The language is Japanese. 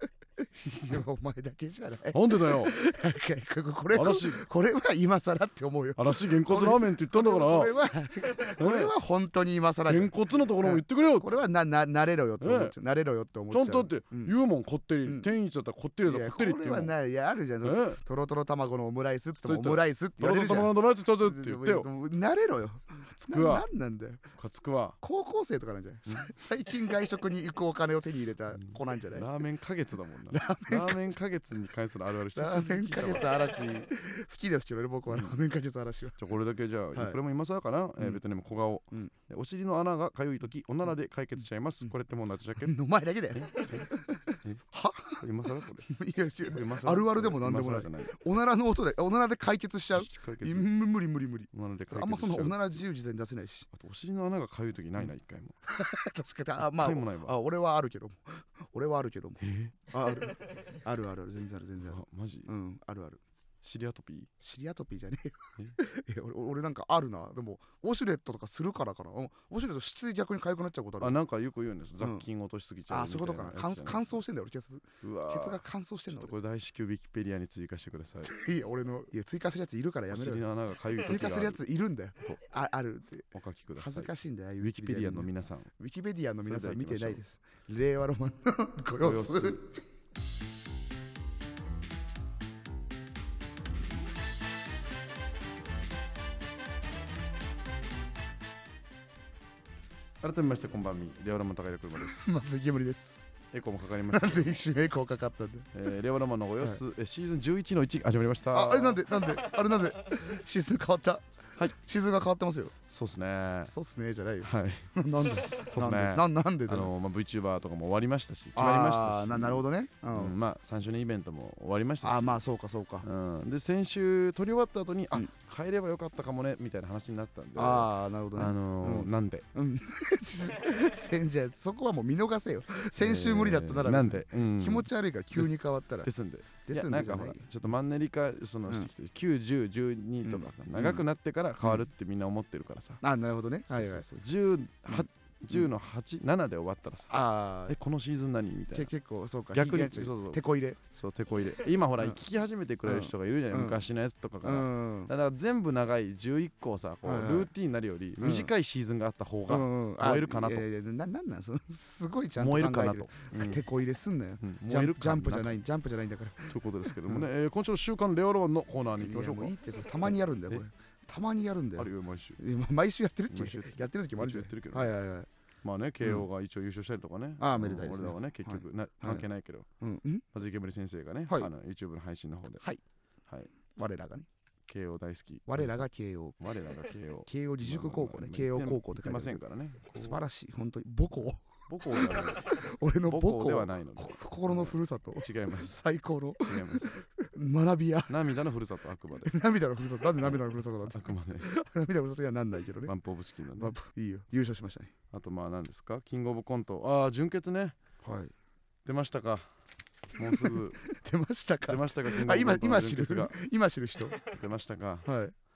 いやお前だけじゃないなんでだよなんかこれこ嵐これは今更って思うよ嵐げんこつラーメンって言ったんだかこれらはこれは本当に今更じげゃんんこつのところも言ってくれよこれはなな慣れろよって思っちゃう、慣れろよって思っちちゃゃんうとだってうん言うもんこってうりん店員だったらこってりいだやこってりって言うこれもはんないいやあるじゃん、ええとろとろ卵のオムライスっつってもと言っオたらムライスって言われるじゃん卵のライスちゃうぞって言ってよ慣れろよつくわななんなんだよかつくわ高校生とかなんじゃない、さ最近外食に行くお金を手に入れた子なんじゃない、ラーメン花月だもんなラーメン花月に関するあるある久しラぶーりメにン聞いたかわけつ嵐好きですけどね僕はラーメンかけつ嵐はじゃあこれだけじゃいあこれも今更かなえうーんベトナム小顔うんえお尻の穴がかゆい時おならで解決しちゃいますこれってもう同じだけ お前だけだよ今更これいやしこれ今更あるあるでもなんでもな今更いじゃないおならの音でおならで解決しちゃう解い決無理無理無理おならで解決しちゃうあんまそのおなら自由自在に出せな いしあとお尻の穴がかゆい時ないな一回も確かにあま一あ回もないわあ俺はあるけども 俺はあるけどもえああ るあるあるある全然ある全然あるあマジうんあるあるシリアトピーシリアトピーじゃねえよ え俺俺なんかあるなでもウォシュレットとかするからかなうんウォシュレットして逆に痒くなっちゃうことああるなんかよく言うんです雑菌落としすぎちゃうあそういうことかな乾乾燥してんだよ俺ケツうわケーツが乾燥してちんょっだとこれ大至急ウィキペディアに追加してください俺いや俺のいや追加するやついるからやおめろ尻よの穴がかゆい追時加するがやついるんだよとああるってお書きくだ恥さずいかしいんだよああいうウィキペディアのみんな皆さんウィキペディアの皆さん見てないです。令和ロマンのごご様様子。子 改めましてこんばんみレオラマン高平車 です松井けむりです。エコーもかかりましなたんけどで一瞬エコーかかったんだよ。えーレオラマンのご様子、えシーズン11の1始まりましたあ、あれなんでなんであれなんで指数変わった。はい。指数が変わってますよ。そうっすね はそうっすねじゃないよ。いなんで。そうっすねなんでなんなんでだあよ。の、まあ、VTuber とかも終わりましたし決まりましたあーしななるほどね。ううんん。まあ三週のイベントも終わりましたしあ、まあそうかそうか。うん、で先週撮り終わった後に、うんあ帰ればよかったかもねみたいな話になったんであああなるほどね。のーうんなんでうん。 先じゃあそこはもう見逃せよ。先週無理だったなら。えーなん。で、うん気持ち悪いから急に変わったらで。すんでですんいやなでんじゃかほないらよ。ちょっとマンネリ化そのしてきて、91012とかさ、うん長くなってから変わるってみんな思ってるからさ、あ、なるほどね。はいそはうい。そうそう 10, は10の87で終わったらさ、ああえ。このシーズン何みたいけな結構そうか逆にひげがそうそう手こ入れそうてこ入れ今ほら、うん聞き始めてくれる人がいるじゃない、うん昔のやつとかうから、んだから全部長い11個をさこう、はいはいルーティンになるよりうん短いシーズンがあった方うがんうん燃えるかなとあいやいやいやななん なんそのすごいちゃんと考燃ええてるるかなと、うん手こ入れすんなようんジャ燃えンるプジャンプじゃかないジャンプじゃないんだからということですけどもね、えー今週の週刊レオロマンのコーナーに行きましょうかいやもういいってたまにやるんだよこれたまにやるんだあよるよ毎週いやまあ毎週やってるっけ毎週やってる時もあるじゃ毎週やってるけんどはいはいはいまあね慶応が一応優勝したりとかね、あーめでたいです俺ねらはね結局、な関係ないけど、うん、んまず池森先生がね、はいあの YouTube の配信の方ではいはい我らがね慶応大好き我らが慶応我らが慶応慶応義塾高校ね慶応高校って書いいまてせあんるからね素晴らしい本当に母校 母校ではない俺の母母校校ではないのでこ心のふるさと違います最高の違います学びや涙のふるさとあく まで涙のふるさとなんで涙のふるさとなんですあくまで 涙のふるさとにはなんないけどねバンプオブチキンなんでまあいいよ優勝しましたねあとまあ何ですかキングオブコントああ純潔ねはい出ましたかも うすぐ出ました出かましたかキングオあブコ今ントの今知純る潔が今知る人出ましたか はい